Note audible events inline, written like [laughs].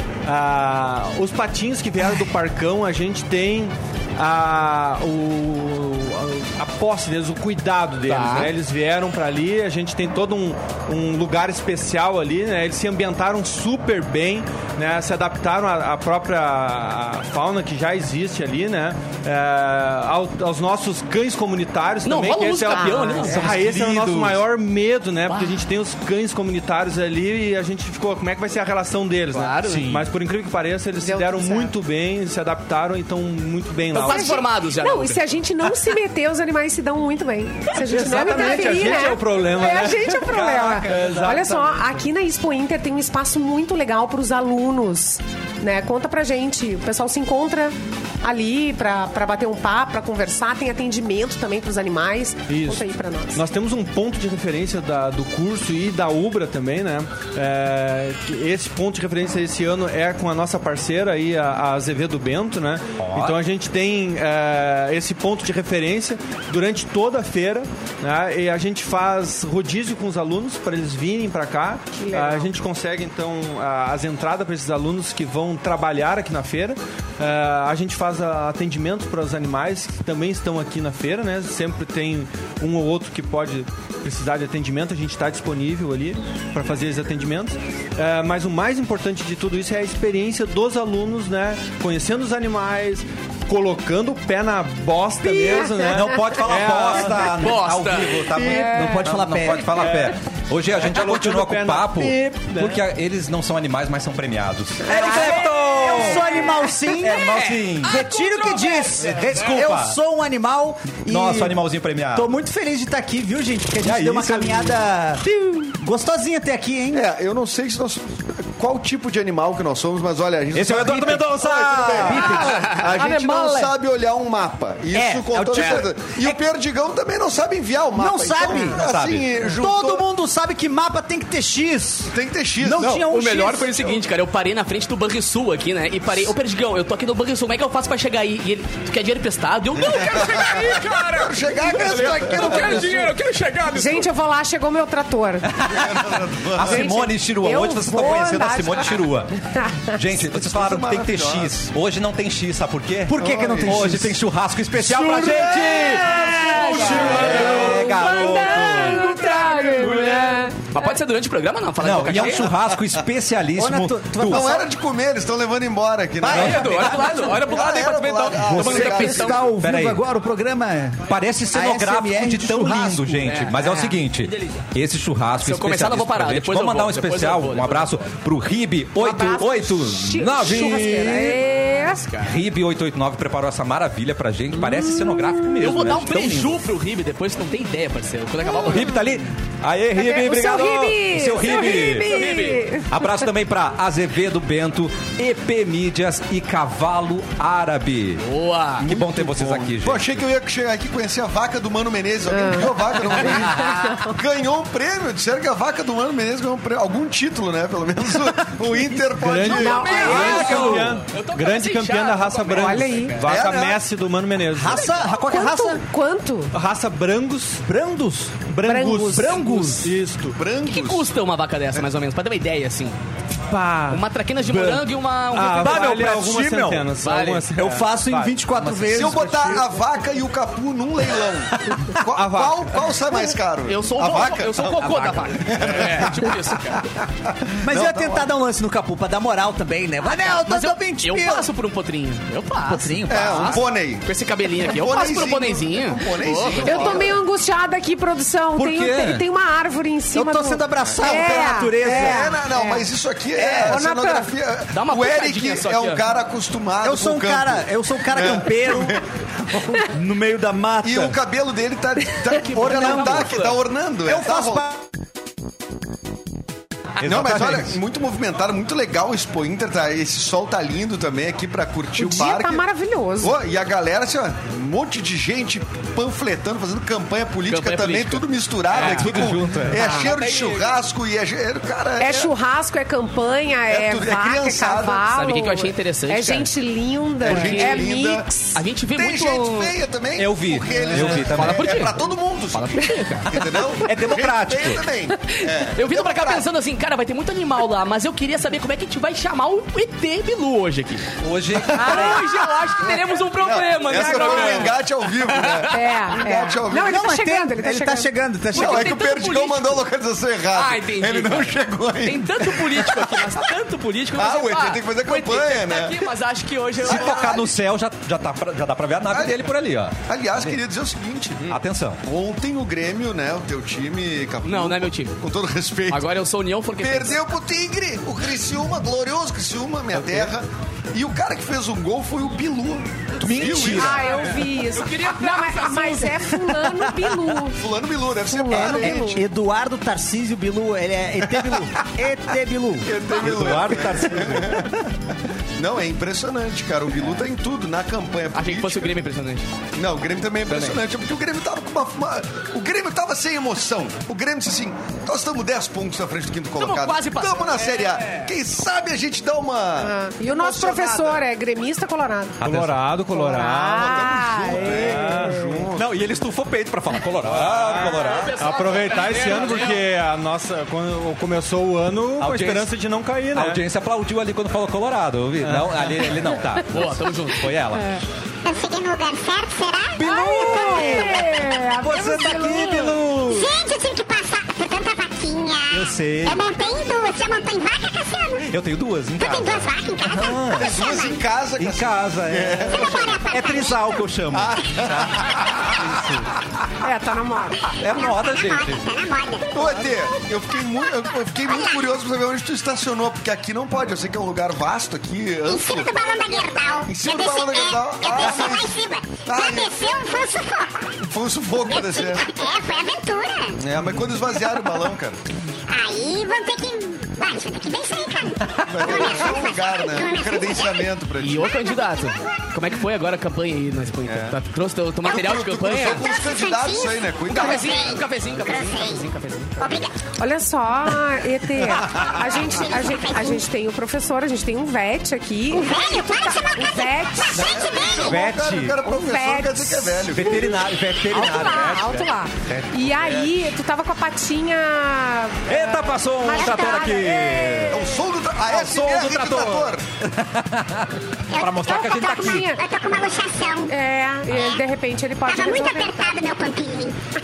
Ah, os patinhos que vieram do Parcão, a gente tem a, o, a, a posse deles, o cuidado deles, Tá. né? Eles vieram pra ali, a gente tem todo um, um lugar especial ali, né? Eles se ambientaram super bem, né? Se adaptaram à, à própria fauna que já existe ali, né? É, ao- aos nossos cães comunitários Não, também. rola que música é, o- peão ali, não? Ah, esse é o nosso Queridos. maior maior medo, né? Porque a gente tem os cães comunitários ali e a gente ficou, como é que vai ser a relação deles, Claro. né? Sim. Mas por incrível que pareça, eles Deu se deram tudo certo. muito bem, se adaptaram e estão muito bem Então lá. faz- formados já, Não, é né, e se a gente não se meter, os animais se dão muito bem. Se a gente não Exatamente, a interferir, gente né? é o problema, É, né? a gente é o problema. Caraca, Olha exatamente. só, aqui na Expo Inter tem um espaço muito legal para os alunos, né? Conta pra gente. O pessoal se encontra ali pra pra bater um papo, pra conversar. Tem atendimento também pros animais. Conta aí pra nós. Nós temos um ponto de referência da- do curso e da Ubra também, né? É, que esse ponto de referência esse ano é com a nossa parceira aí, a, a Azevedo Bento, né? Então a gente tem é, esse ponto de referência durante toda a feira, né? E a gente faz rodízio com os alunos para eles virem para cá. Que legal. A gente consegue, então, a- as entradas para esses alunos que vão trabalhar aqui na feira. É, a gente faz a- atendimento para os animais que também estão aqui na feira, né? Sempre tem um ou outro que pode precisar de atendimento, a gente está disponível ali para fazer esses atendimentos. É, mas o mais importante de tudo isso é a experiência dos alunos, né? Conhecendo os animais, colocando o pé na bosta mesmo, né? Não pode falar É. bosta, né? Bosta. ao vivo, tá bom? Não pode falar não pé. pode falar pé. Hoje a gente já continua botando com pé o na papo, pipa, né? porque a- eles não são animais, mas são premiados. Eric Clapton! Eu sou animal É. sim. É, animal sim. Retiro o que diz. um Desculpa. Eu sou um animal e... Nossa, animalzinho premiado. Tô muito feliz de estar aqui, viu, gente? Porque a gente aí, deu uma seu caminhada gostosinha até aqui, hein? É, eu não sei se nós, qual tipo de animal que nós somos, mas olha, a gente, Esse é o Eduardo Mendonça! a gente não Animal, é. sabe olhar um mapa. Isso É, é com o toda tipo- certeza. E o Perdigão também não sabe enviar o mapa. Não sabe. Então, Não assim, sabe. juntou- Todo mundo sabe que mapa tem que ter X. Tem que ter X. Não tinha um O melhor X. foi o seguinte, cara, eu parei na frente do Banrisul aqui, né? E parei, ô Perdigão, eu tô aqui no Banrisul, como é que eu faço pra chegar aí? E ele, tu quer dinheiro emprestado? E Eu, não, eu quero chegar aí, cara! Quero chegar a gastar aqui Eu no não quero dinheiro, eu quero chegar! nisso. Gente, eu vou lá, chegou meu trator. A Simone Chirua. eu Hoje vocês vou estão conhecendo a andar de- Simone Chirua. Gente, vocês falaram que tem que ter X. Hoje não tem X, sabe por quê? Por que que não tem X? Hoje tem churrasco especial pra gente! É, garoto. Mas pode ser durante o programa, não? Fala Não, e é um cheia. churrasco Ô, especialíssimo. Neto, tu vai do- Não era de comer, eles estão levando embora aqui. Né? Olha, Ah, é, Edu, olha pro lado, olha pro lado aí pra tu ver. Era pro lado. Então, Ah, tomando você Tá, refeição. Está ao Peraí. vivo agora o programa. é Parece ASMR cenográfico de de tão churrasco. lindo, gente. É, Mas é, o é. seguinte, esse churrasco Se eu começar, não vou parar. especialíssimo Depois pra gente. Vamos eu mandar vou, um depois eu especial, vou, um depois abraço pro Um abraço, chi- Churrasqueira. RIB889. Ê, essa? Rib889 preparou essa maravilha pra gente. Parece cenográfico mesmo. Hum. Eu vou né? dar um Tão lindo. preju pro Ribe depois, você não tem ideia, parceiro. Quando acabar o O programa- Ribe tá ali? Aê, Cadê? Ribe, é, O obrigado. seu Ribe! O seu O seu Ribe. Ribe! O seu Ribe. Abraço também pra Azevedo Bento, EP Mídias e Cavalo Árabe. Ah, Boa! Que bom ter vocês aqui, gente. Pô, achei que eu ia chegar aqui e conhecer a vaca do Mano Menezes. Alguém ganhou a vaca do Mano Menezes. Ganhou um prêmio. Disseram que a vaca do Mano Menezes ganhou um prêmio. Algum título, né? Pelo menos o, o Inter pode... Grande, Não, é, grande isso. campeã. Eu tô quase Grande campeã inchado, da raça tô com branca. Olha aí. Vaca É, né? Messi do Mano Menezes. Raça? Qual que é a raça? Quanto? Quanto? Raça Brangos. Brandos? Brangus. Brangus. Brangus. Isto. Brancos. que custa uma vaca dessa, mais ou menos? Pra ter uma ideia, assim. Pá. Uma traquinas de Ban- morango e uma... Um Ah, refri- meu, vale pra algumas ti, meu. centenas. Vale. algumas Eu centenas. faço em Vale. 24 vezes. Se eu botar a vaca e o capu num leilão, qual, A vaca. qual, qual sai mais caro? Eu sou o a cocô- vaca? Eu sou o cocô da vaca. É, tipo isso, cara. Mas eu ia tentar dar um lance no Capu pra dar moral também, né? Mas não, eu tô Mas eu, dando 20 eu mil. passo por um potrinho. Eu passo. Potrinho, É, pá. um pônei. Com esse cabelinho aqui. Eu passo por um Bonezinho. bonezinho. Um bonezinho. Eu tô meio angustiada aqui, produção. Por tem, um- quê? tem- tem uma árvore em Eu cima tô do- sendo abraçado É, pela natureza. É, não, não, mas isso aqui é, ô, Natan, cenografia. dá uma o Eric puxadinha só é aqui, um ó. cara acostumado Eu sou com um o campo. cara, eu sou um cara [laughs] campeiro no meio da mata. E o cabelo dele tá, [laughs] tá ornando, tá, maravilha. que tá ornando. é, eu tá faço rolando. parte. Não, mas olha, Exatamente. muito movimentado, muito legal o Expo Inter, tá? Esse sol tá lindo também aqui pra curtir O o, dia parque. tá maravilhoso. Ô, e a galera, assim, ó, um monte de gente panfletando, fazendo campanha política Campanha também, política. tudo misturado aqui. tudo com- junto, é. é Ah, cheiro de churrasco e é. cheiro- Cara, É churrasco, é campanha, é, É tudo- é vaca, é, criançada. cavalo. Sabe o que que eu achei interessante, É cara? gente linda, é, É gente linda. mix. A gente vê Tem muito... gente feia também. Eu vi, porque eles- eu vi também. Fala por é ti. pra todo mundo. Fala por ti, cara. Entendeu? É democrático. Gente feia também. É. Eu vim pra cá Democrático. pensando assim, cara, vai ter muito animal lá, mas eu queria saber como é que a gente vai chamar o ET Bilu hoje aqui. Hoje. Hoje eu acho que teremos um problema, né, Essa foi um programa? engate ao vivo, [laughs] né? É, Engate é. ao vivo. Não, ele tá mas tem- chegando, ele tá tá chegando. chegando, tá Não, chegando. é tem que o tanto Perdigão político. mandou a localização errada. Ah, entendi, Ele não cara. chegou ainda. Tem tanto político aqui, mas tanto político... que Ah, você o ET fala, tem que fazer o ET campanha, tá né? aqui, mas acho que hoje... eu- Se tocar no céu, já, já, tá pra- já dá pra ver a nave dele por ali, ó. Aliás, queria dizer o seguinte. Atenção. Ontem o Grêmio, né, o teu time... Capu, Não, não é meu time. Com todo respeito. Agora eu sou União porque... Perdeu pro Tigre, o Criciúma, glorioso Criciúma, minha terra. E o cara que fez um gol foi o Bilu. Tu viu isso? Ah, eu vi isso. queria ver Não, mas, essa mas é fulano bilu. Fulano Bilu, deve ser Fulano parente. Bilu. Eduardo Tarcísio Bilu, ele é ET [laughs] Bilu. ET Bilu. Tem Bilu. Eduardo Tarcísio. Não, é impressionante, cara. O Bilu tá em tudo, na campanha política. Achei que fosse o Grêmio é impressionante. Não, o Grêmio também é impressionante, porque o Grêmio tava com uma, uma- O Grêmio tava sem emoção. O Grêmio disse assim: nós estamos 10 pontos na frente do quinto colocado. quase passando." Estamos na Série A. Quem sabe a gente dá uma. E o nosso emocionada. professor é gremista colorado. Colorado, colorado. Ah, é. Não, e ele estufou o peito pra falar Colorado, Colorado. Aproveitar esse ano, porque a nossa. Quando começou o ano com a Audiência. esperança de não cair, A né? audiência aplaudiu ali quando falou Colorado, eu vi. Não, ali ele não, [laughs] tá. Boa, tamo junto. Foi ela. Eu cheguei no lugar certo, será? É, Você tá aqui, Bilu. Gente, eu tive que passar por tanta vaquinha. Eu sei. Eu montei duas. Você montou em vaca, Cassiano? Eu tenho duas em Tu tem casa. duas vacas em casa? Como Duas chama? em casa, Em cara. casa, é. Ah. Você não mora em É apartamento? trisal que eu chamo. É, tá na moda. É moda, Tá na gente. moda, tá na moda. Ô, ET, eu fiquei, muito, eu eu fiquei muito curioso pra saber onde tu estacionou, porque aqui não pode. Eu sei que é um lugar vasto aqui, Em amplo. cima do balão da Guerdal. Em cima Eu do desci- balão da é, Gerdau. Eu Ah, desci lá em mas- cima. Ah, Quem mas- desceu foi o sufoco. Foi um sufoco pra descer. É, foi aventura. É, mas quando esvaziaram o balão, cara. Aí vão ter que... Vai, a gente vai ter que vencer, hein, cara. Vai ter só um lugar, né? Um credenciamento pra ti. E ô candidato, como é que foi agora a campanha aí na Espanha? Tá- Trouxe teu, teu material de Tu- tu campanha? cruzou com um os candidatos aí, né? Um Cuidado. cafezinho, um cafezinho, um cafezinho, um cafezinho, um cafezinho. Obrigado. Olha só, ET. A gente, a, gente, a gente tem o professor, a gente tem um VET aqui. O Velho, para de chamar o cara. VET. Gente dele. O cara, o cara é professor, Vete. quer dizer que é velho. Veterinário, Alto veterinário. né? lá, alto lá. E aí, tu tava com a patinha. Eita, passou um machucada. trator aqui. É. É o som do, tra... ah, é o som do trator. Eu- Pra mostrar que a gente tá aqui. Eu tô com é, uma luxação. É, e de repente ele pode Tava muito resolver. apertado meu pampinho.